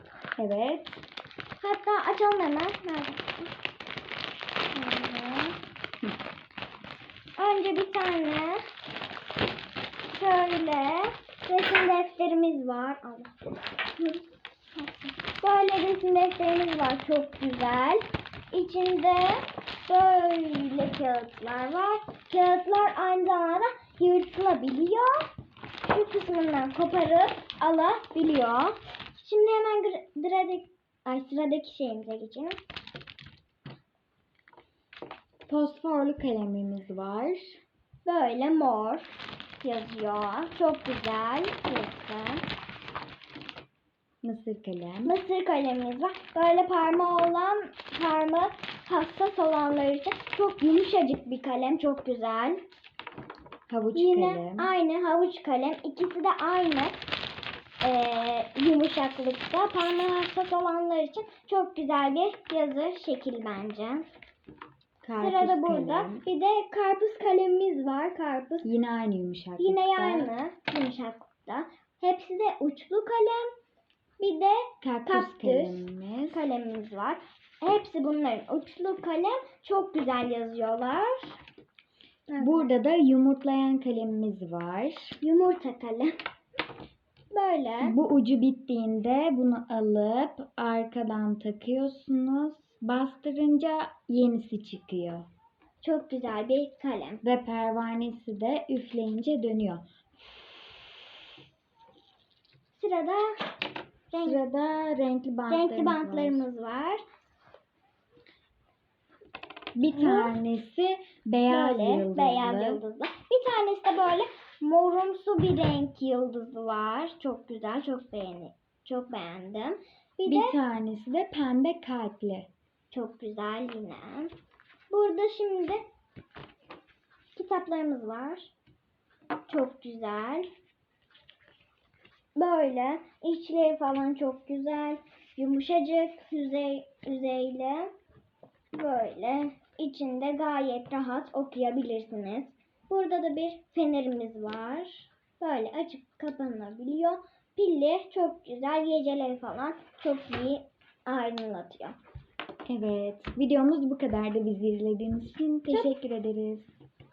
Evet. Hatta açalım hemen. Önce bir tane şöyle resim defterimiz var. Allah. Defterimiz var. Çok güzel. İçinde böyle kağıtlar var. Kağıtlar aynı zamanda yırtılabiliyor. Şu kısmından koparıp alabiliyor. Şimdi hemen sıradaki, ay, sıradaki şeyimize geçelim. Fosforlu kalemimiz var. Böyle mor yazıyor. Çok güzel. Resim. Mısır kalem. Mısır kalemimiz var. Böyle parmağı olan, parmağı hassas olanlar için çok yumuşacık bir kalem. Çok güzel. Havuç Yine kalem. aynı havuç kalem. İkisi de aynı eee, yumuşaklıkta. Parmağı hassas olanlar için çok güzel bir yazı şekil bence. Karpuz Sırada burada kalem. bir de karpuz kalemimiz var. Karpuz Yine aynı yumuşaklıkta. yine aynı yumuşaklıkta. Hepsi de uçlu kalem. Bir de Kaktüs kaktüs kalemimiz. kalemimiz var. Hepsi bunların uçlu kalem. Çok güzel yazıyorlar. Burada da yumurtlayan kalemimiz var. Yumurta kalem. Böyle. Bu ucu bittiğinde bunu alıp arkadan takıyorsunuz. Bastırınca yenisi çıkıyor. Çok güzel bir kalem. Ve pervanesi de üfleyince dönüyor. Sırada renk, Sırada renkli bantlarımız renkli bantlarımız var. Bir Bu tanesi beyaz böyle yıldızlı. beyaz yıldızlı. Bir tanesi de böyle morumsu bir renk yıldızı var. Çok güzel, çok beğeni, çok beğendim. Bir, Bir de tanesi de pembe kalpli. çok güzel yine. Burada şimdi kitaplarımız var. Çok güzel. Böyle içleri falan çok güzel. Yumuşacık yüzey, yüzeyli. Böyle içinde gayet rahat okuyabilirsiniz. Burada da bir fenerimiz var. Böyle açıp kapanabiliyor. Pilli çok güzel. Geceleri falan çok iyi aydınlatıyor. Evet. Videomuz bu kadardı. Bizi izlediğiniz için teşekkür ederiz.